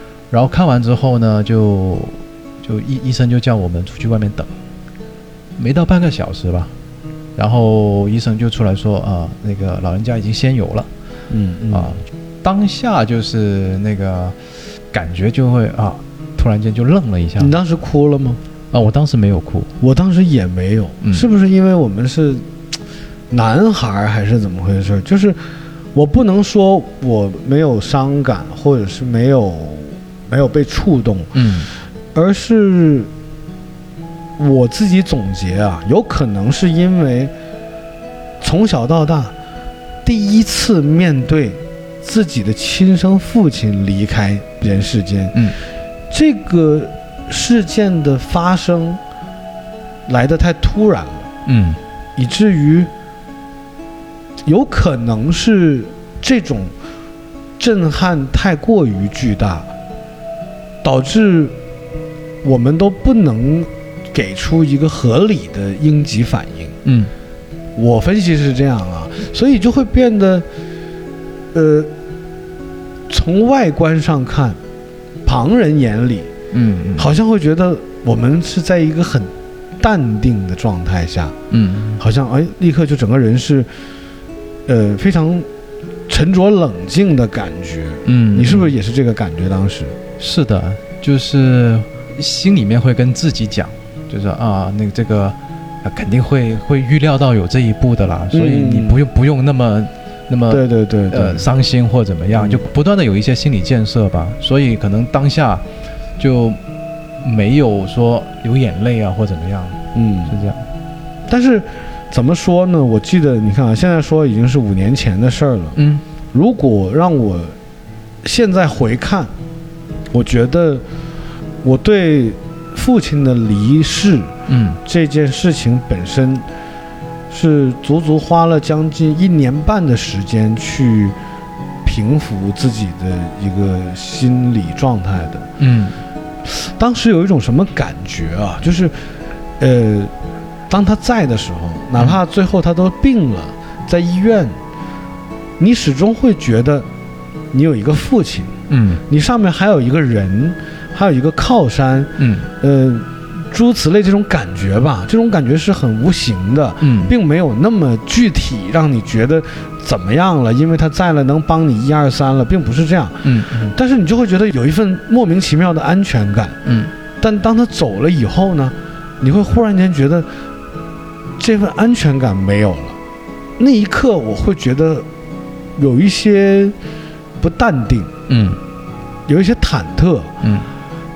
然后看完之后呢，就就医医生就叫我们出去外面等，没到半个小时吧，然后医生就出来说啊、那个老人家已经仙游了嗯嗯啊、当下就是那个感觉就会啊，突然间就愣了一下你当时哭了吗？啊，我当时没有哭，我当时也没有，嗯是不是因为我们是男孩儿还是怎么回事？就是我不能说我没有伤感，或者是没有没有被触动，嗯而是我自己总结啊，有可能是因为从小到大第一次面对自己的亲生父亲离开人世间，嗯，这个事件的发生来得太突然了，嗯以至于有可能是这种震撼太过于巨大，导致我们都不能给出一个合理的应急反应。嗯我分析是这样啊，所以就会变得，呃，从外观上看，旁人眼里嗯好像会觉得我们是在一个很淡定的状态下，嗯好像哎，立刻就整个人是，呃，非常沉着冷静的感觉。嗯你是不是也是这个感觉？当时，是的，就是心里面会跟自己讲，就是啊，那个这个、啊、肯定会会预料到有这一步的啦，所以你不用不用那么那么对对对对呃，伤心或怎么样，嗯就不断的有一些心理建设吧。所以可能当下就没有说流眼泪啊或怎么样，是嗯。这样。但是怎么说呢？我记得，你看啊，现在说已经是五年前的事儿了。嗯如果让我现在回看，我觉得我对父亲的离世嗯这件事情本身，是足足花了将近一年半的时间去平复自己的一个心理状态的。嗯当时有一种什么感觉啊？就是，呃，当他在的时候，哪怕最后他都病了，在医院，你始终会觉得你有一个父亲，嗯你上面还有一个人，还有一个靠山，嗯呃，诸如此类这种感觉吧，这种感觉是很无形的。嗯，并没有那么具体，让你觉得怎么样了，因为他在了，能帮你一二三了，并不是这样。嗯嗯但是你就会觉得有一份莫名其妙的安全感。嗯但当他走了以后呢，你会忽然间觉得这份安全感没有了。那一刻，我会觉得有一些不淡定，嗯有一些忐忑，嗯